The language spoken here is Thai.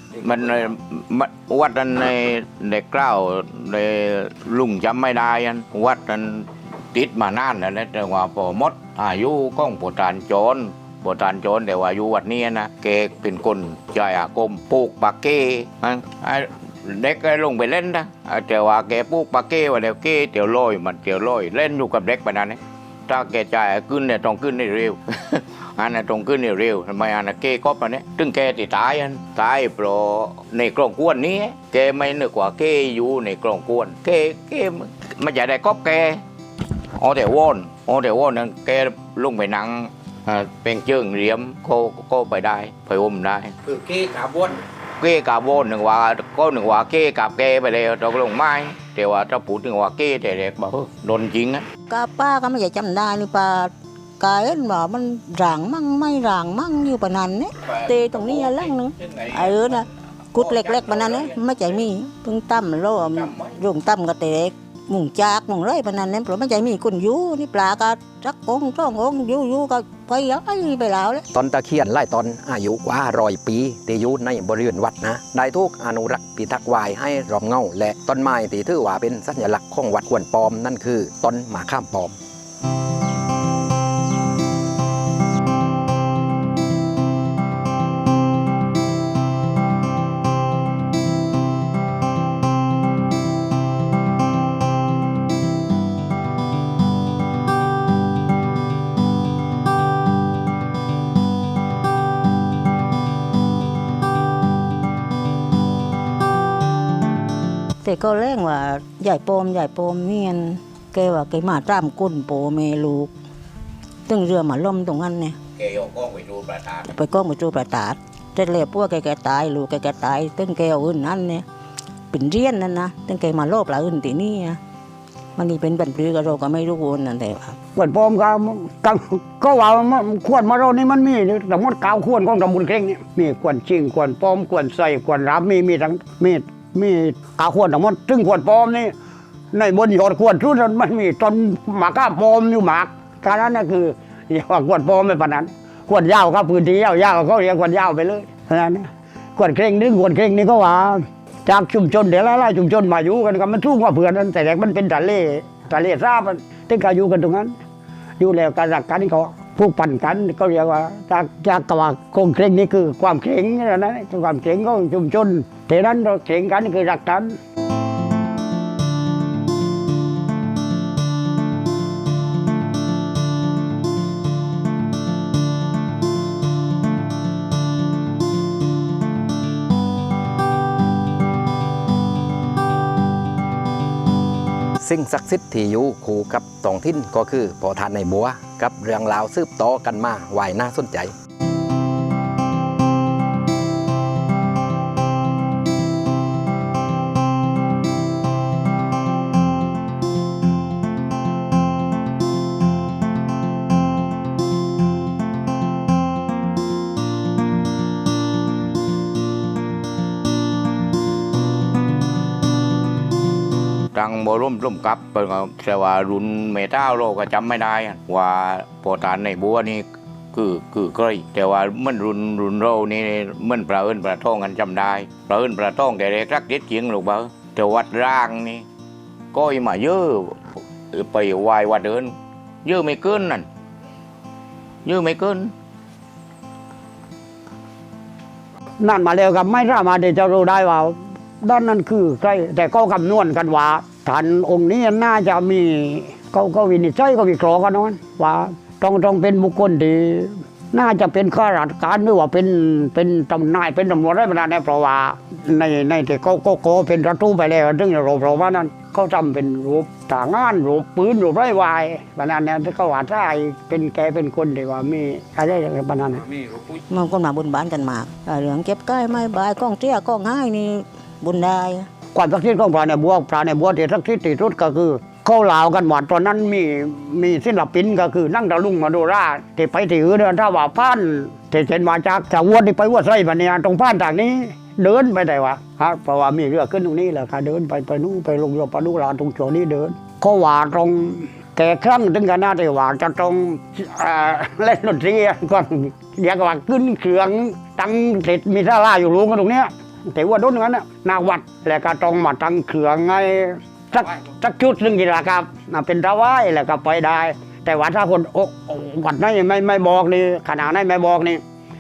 มันเอ่อมันวัดนั้นในเด็กเกล้าในลุงจำไม่ได้อันวัดนั้นติดมานานแล้วนะแต่ว่าพอมดอายุก้องปวดานโจรปวดานโจรแต่ว่าอยู่วัดนี้นะเกเป็นคนใจอากมปลูกปากเก้อันไอ้ เด็กก็ลงไปเล่นนะแต่ว่าแกปลูกปากเก้ว่าเดี๋ยวเก้เตียวลอยมันเตียวลอยเล่นอยู่กับเด็กไปนั้นนะถ้าแกจ่ายขึ้นเนี่ยต้องขึ้นได้เร็วอันนั้นตรงขึ้นเร็วทำไมอันนั้นเก้ก็ปะเนี่ยตึงแกติตายอันตายเพราะในกล่องกวนนี้แกไม่นึกว่าเก้อยู่ในกล่องกวนเก้เก้มันจะได้ก๊อบแกอ๋อแต่วอนอ๋อแต่วอนนั้นแกลงไปนั่งเป็นเจิงเหลี่ยมก็ก็ไปได้ไปอมได้คือเก้กาบวน เก้กับวนหนึ่งว่าก็หนึ่งว่าเก้กับแกไปเลยตกลงไม้แต่ว่าเจ้าปู่หนึ่งว่าเก้แต่เด็กบอกโดนจริงอะกาป้าก็ไม่อยากจำได้นี่ป้ากายเอ็นว่ามันร่างมั่งไม่ร่างมั่งอยู่ปานนั้นเนี่ยเตตรงนี้ลังนึงเออนะกุดเล็กๆปานนั้นเนี่ยไม่ใจมีเพิ่งตั้มโล่รุ่งตั้มก็เตเล็ก มุงจากมุงไรปานนั้นเน้นเพราะไม่ใจมีคนอยู่นี่ปลาก็รักองค์จ้ององอยู่อยู่ก็ไปย้ายไปแล้วเลยตอนตะเคียนไล่ตอนอายุกว่าร้อยปีที่อยู่ในบริเวณวัดนะ ได้ทุกอนุรักษ์พิทักษ์ไว้ให้รอมเงาและต้นไม้ที่ถือว่าเป็นสัญลักษณ์ของวัดควนปอมนั่นคือต้นหมาข้ามปอม แต่ก็แรงว่าใหญ่โปมใหญ่โปมเมียนแกว่าแกมาตามก้นโปเมลูกตึงเรือมาล่มตรงนั้นเนี่ยแกโยกก็ไปดูประธานไปก้องไปจูประตาดเสร็จแล้วพวกแกแกตายลูกแกแกตายตึงแกเอาอื่นนั้นเนี่ยเป็นเรียนนั่นนะตึงแกมาโลบหลาอื่นตีนี่อะมันนี่เป็นบันปลือกระโรก็ไม่รู้วนนั่นแต่ว่าขวดปลอมก็ก็ก็ว่ามันขวดมาเรานี่มันมีแต่มดกาวขวดของตำบุญเคร่งนี่มีขวดจริงขวดปลอมขวดใส่ขวดรับมีมีทั้งมี มีกาขวดทั้งหมดซึ่งขวดปลอมนี่ในบนยอดขวดทุนมันมีต้นหมากก้าปลอมอยู่หมากการนั้นน่ะคือเรียกว่าขวดปลอมไม่ปานนั้นขวดยาวครับพื้นที่ยาวๆเขาเรียกขวดยาวไปเลยเพราะนั้นขวดเคร่งนี่ขวดเคร่งนี่ก็ว่า จากชุมชนเดี๋ยวไล่ชุมชนมาอยู่กันก็มันสู้กว่าเพื่อนนั้นแต่แรกมันเป็นทะเลทะเลทราบมันตึงก็อยู่กันตรงนั้น อยู่แล้วการรักกันเขา ผู้ปั่นกันก็เรียกว่าจากจากกว่าคงเคร่งนี่คือความเคร่งนะนะความเคร่งของชุมชนแต่นั้นเราเคร่งกันคือรักกัน สิ่งศักดิ์สิทธิ์ที่อยู่คู่กับตองทิ้นก็คือพอทานในบัว กับเรื่องราวซืบต่อกันมาไหวน่าสนใจ ตังบร่มร่มกับเปิดก็แต่ว่ารุ่นเมตาเราก็จำไม่ได้ ว่าโปรตานในบัวนี่คือคือใครแต่ว่ามันรุ่นรุ่นเรานี่มันปลาเอินปลาท่องกันจำได้ปลาเอินปลาท่องแต่เด็กรักเด็ดเจียงหรือเปล่าแต่วัดร่างนี่ก็อีมาเยอะไปไหวายวัดเดินเยอะไม่เกินนั่นเยอะไม่เกินนั่นมาแล้วกับไม่สามารถที่จะรู้ได้ว่าด้านนั้นคือใครแต่ก็คำนวณกันว่า ท่านองค์นี้น่าจะมีเขาก็วินิจฉัยก็วิเคราะห์กันนั้นว่าต้องต้องเป็นบุคคลที่น่าจะเป็นข้าราชการหรือว่าเป็นเป็นตำนายเป็นตำรวจได้ไม่นานเพราะว่าในในที่เขาก็ก็เป็นรัตูไปแล้วซึ่งเราเพราะว่านั้นเขาทำเป็นรูปต่างงานรูปปืนรูปไรวายประมาณนั้ที่เขาว่าใช่เป็นแกเป็นคนที่ว่ามีอะไรประมาณนั้นมันก็มาบุญบ้านกันมากอ่าเรื่องเก็บใกล้ไม่บายกล้องเตี้ยกล้องง่ายนี่ บุญได้ความศักดิ์สิทธิ์ของพระในบัวพระในบัวที่ศักดิ์สิทธิ์ที่สุดก็คือเขาเล่ากันว่าตอนนั้นมีมีศิลปินก็คือนั่งดาลุงมาดูราที่ไปที่อื่นเดินถ้าว่าพานที่เช่นมาจากจากวัวที่ไปวัวไส้ปะเนี่ยตรงพานทางนี้เดินไปได้วะฮะเพราะว่ามีเรือขึ้นตรงนี้แหละค่ะเดินไปไปนู่นไปลงเรือปลาดูลานตรงช่วงนี้เดินเขาว่าตรงแก่ครั้งถึงกันนะที่ว่าจะตรงเล่นดนตรีก่อนเรียกว่าขึ้นเครื่องตั้งเสร็จมีศาลาอยู่รู้กันตรงเนี้ย แต่ว่าโดนงั้นน่ะนาวัดแล้วก็ต้องมาตั้งเครื่องไงสักสักชุดหนึ่งกีฬาครับน่ะเป็นระไว้แล้วก็ไปได้ แต่ว่าถ้าคนอกวัดนั้นไม่ไม่บอกนี่ขนาดนั้นไม่บอกนี่